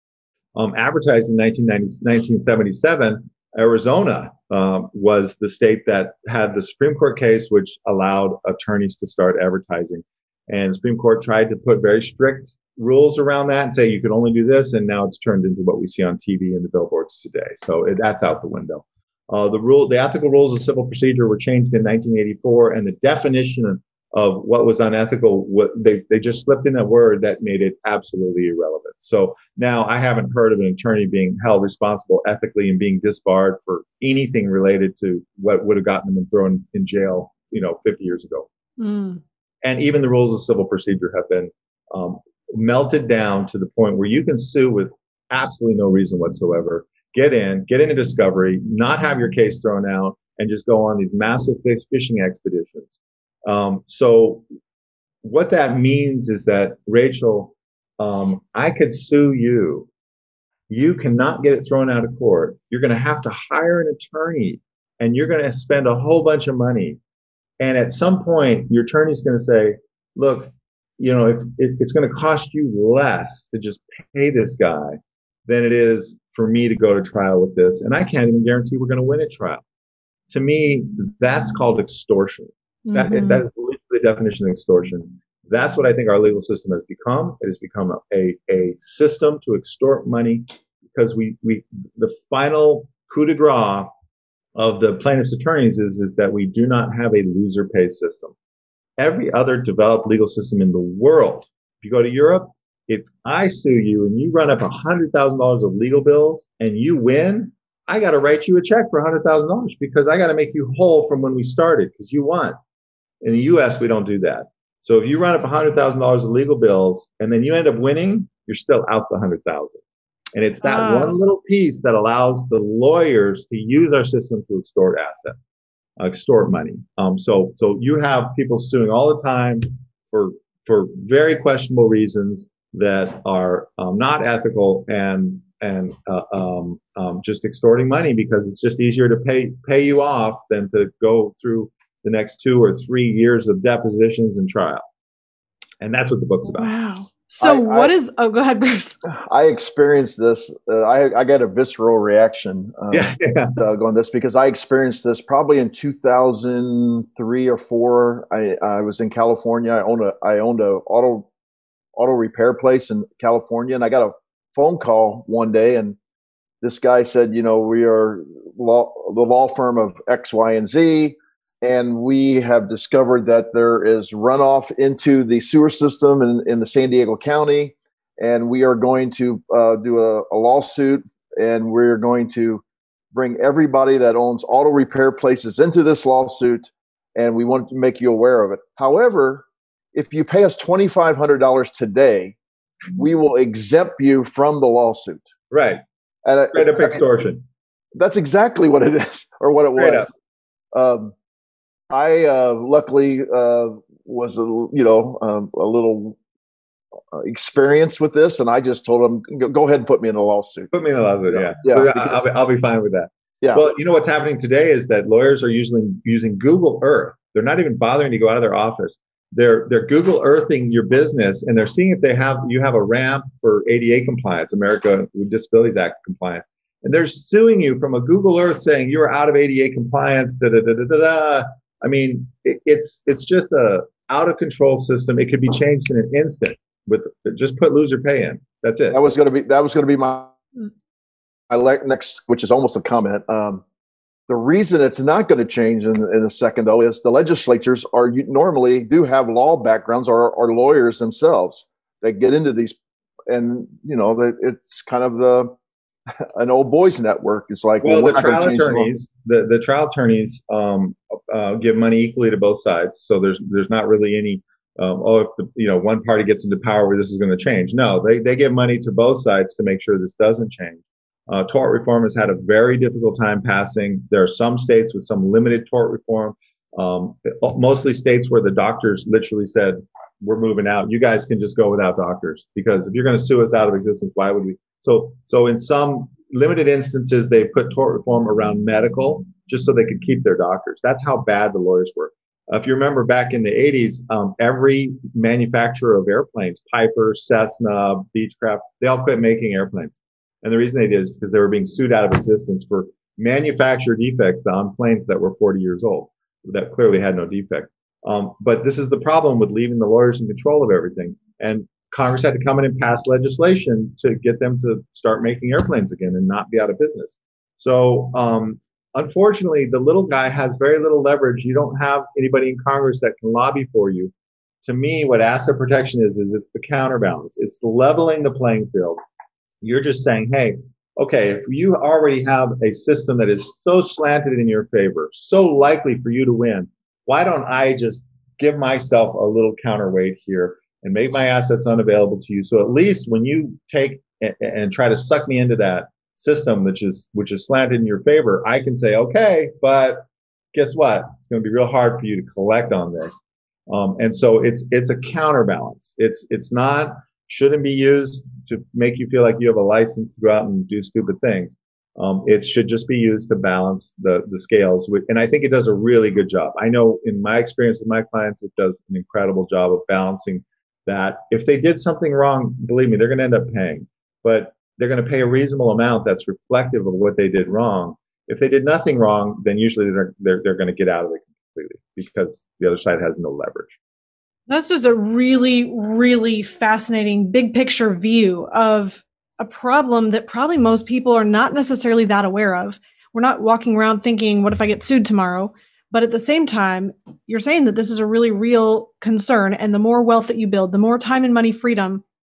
Um, advertised in 1977, Arizona uh, was the state that had the Supreme Court case which allowed attorneys to start advertising. And the Supreme Court tried to put very strict rules around that and say you can only do this. And now it's turned into what we see on TV and the billboards today. So it, that's out the window. Uh, the rule, the ethical rules of civil procedure were changed in 1984, and the definition of, of what was unethical, what they, they just slipped in a word that made it absolutely irrelevant. So now I haven't heard of an attorney being held responsible ethically and being disbarred for anything related to what would have gotten them thrown in jail, you know, 50 years ago. Mm and even the rules of civil procedure have been um, melted down to the point where you can sue with absolutely no reason whatsoever. Get in, get into discovery, not have your case thrown out, and just go on these massive fishing expeditions. Um, so, what that means is that Rachel, um, I could sue you. You cannot get it thrown out of court. You're going to have to hire an attorney and you're going to spend a whole bunch of money. And at some point, your attorney's going to say, look, you know, if it, it's going to cost you less to just pay this guy than it is for me to go to trial with this. And I can't even guarantee we're going to win a trial. To me, that's called extortion. Mm-hmm. that is the definition of extortion. That's what I think our legal system has become. It has become a, a system to extort money because we, we, the final coup de grace of the plaintiff's attorneys is, is that we do not have a loser pay system. Every other developed legal system in the world, if you go to Europe, if I sue you and you run up $100,000 of legal bills and you win, I got to write you a check for $100,000 because I got to make you whole from when we started because you won. In the US, we don't do that. So if you run up $100,000 of legal bills and then you end up winning, you're still out the 100,000. And it's that one little piece that allows the lawyers to use our system to extort assets, extort money. Um, so, so you have people suing all the time for, for very questionable reasons that are um, not ethical and, and, uh, um, um just extorting money because it's just easier to pay, pay you off than to go through the next two or three years of depositions and trial. And that's what the book's about. Wow. So I, what I, is? Oh, go ahead, Bruce. I experienced this. Uh, I I got a visceral reaction um, yeah, yeah. Doug, on this because I experienced this probably in 2003 or four. I I was in California. I owned a I owned a auto auto repair place in California, and I got a phone call one day, and this guy said, you know, we are law, the law firm of X, Y, and Z and we have discovered that there is runoff into the sewer system in, in the San Diego County, and we are going to uh, do a, a, lawsuit, and we're going to bring everybody that owns auto repair places into this lawsuit, and we want to make you aware of it. However, if you pay us twenty five hundred dollars today, we will exempt you from the lawsuit. Right. And straight up extortion. That's exactly what it is, or what it straight was. Um, I uh, luckily uh, was a you know um, a little uh, experienced with this, and I just told him, "Go ahead and put me in a lawsuit." Put me in a lawsuit, yeah. Yeah, so I'll, be, I'll be fine with that. Yeah. Well, you know what's happening today is that lawyers are usually using Google Earth. They're not even bothering to go out of their office. They're they're Google Earthing your business, and they're seeing if they have you have a ramp for ADA compliance, America with Disabilities Act compliance, and they're suing you from a Google Earth saying you're out of ADA compliance. Da da da da da. Da I mean, it, it's it's just a out of control system. It could be changed in an instant with just put loser pay in. That's it. That was going to be that was going to be my my next, which is almost a comment. Um, the reason it's not going to change in, in a second, though, is the legislatures are normally do have law backgrounds or are lawyers themselves that get into these, and you know, it's kind of the an old boys network. It's like well, well the trial attorneys, the, the trial attorneys um, uh, give money equally to both sides. So there's there's not really any um, oh if the, you know one party gets into power where this is going to change. No, they they give money to both sides to make sure this doesn't change. Uh, tort reform has had a very difficult time passing. There are some states with some limited tort reform. Um, mostly states where the doctors literally said, "We're moving out. You guys can just go without doctors because if you're going to sue us out of existence, why would we?" So, so in some limited instances, they put tort reform around medical just so they could keep their doctors. That's how bad the lawyers were. Uh, if you remember back in the 80s, um, every manufacturer of airplanes, Piper, Cessna, Beechcraft, they all quit making airplanes. And the reason they did is because they were being sued out of existence for manufacturer defects on planes that were 40 years old that clearly had no defect. Um, but this is the problem with leaving the lawyers in control of everything. And Congress had to come in and pass legislation to get them to start making airplanes again and not be out of business. So, um, unfortunately, the little guy has very little leverage. You don't have anybody in Congress that can lobby for you. To me, what asset protection is, is it's the counterbalance. It's leveling the playing field. You're just saying, hey, okay, if you already have a system that is so slanted in your favor, so likely for you to win, why don't I just give myself a little counterweight here and make my assets unavailable to you. So at least when you take and, and try to suck me into that system, which is which is slanted in your favor, I can say, okay, but guess what? It's going to be real hard for you to collect on this. Um, and so it's it's a counterbalance. It's it's not shouldn't be used to make you feel like you have a license to go out and do stupid things. Um, it should just be used to balance the the scales, and I think it does a really good job. I know in my experience with my clients, it does an incredible job of balancing that. If they did something wrong, believe me, they're going to end up paying, but they're going to pay a reasonable amount that's reflective of what they did wrong. If they did nothing wrong, then usually they're they're, they're going to get out of it completely because the other side has no leverage. That's just a really, really fascinating big picture view of a problem that probably most people are not necessarily that aware of. We're not walking around thinking, what if I get sued tomorrow? But at the same time, you're saying that this is a really real concern. And the more wealth that you build, the more time and money freedom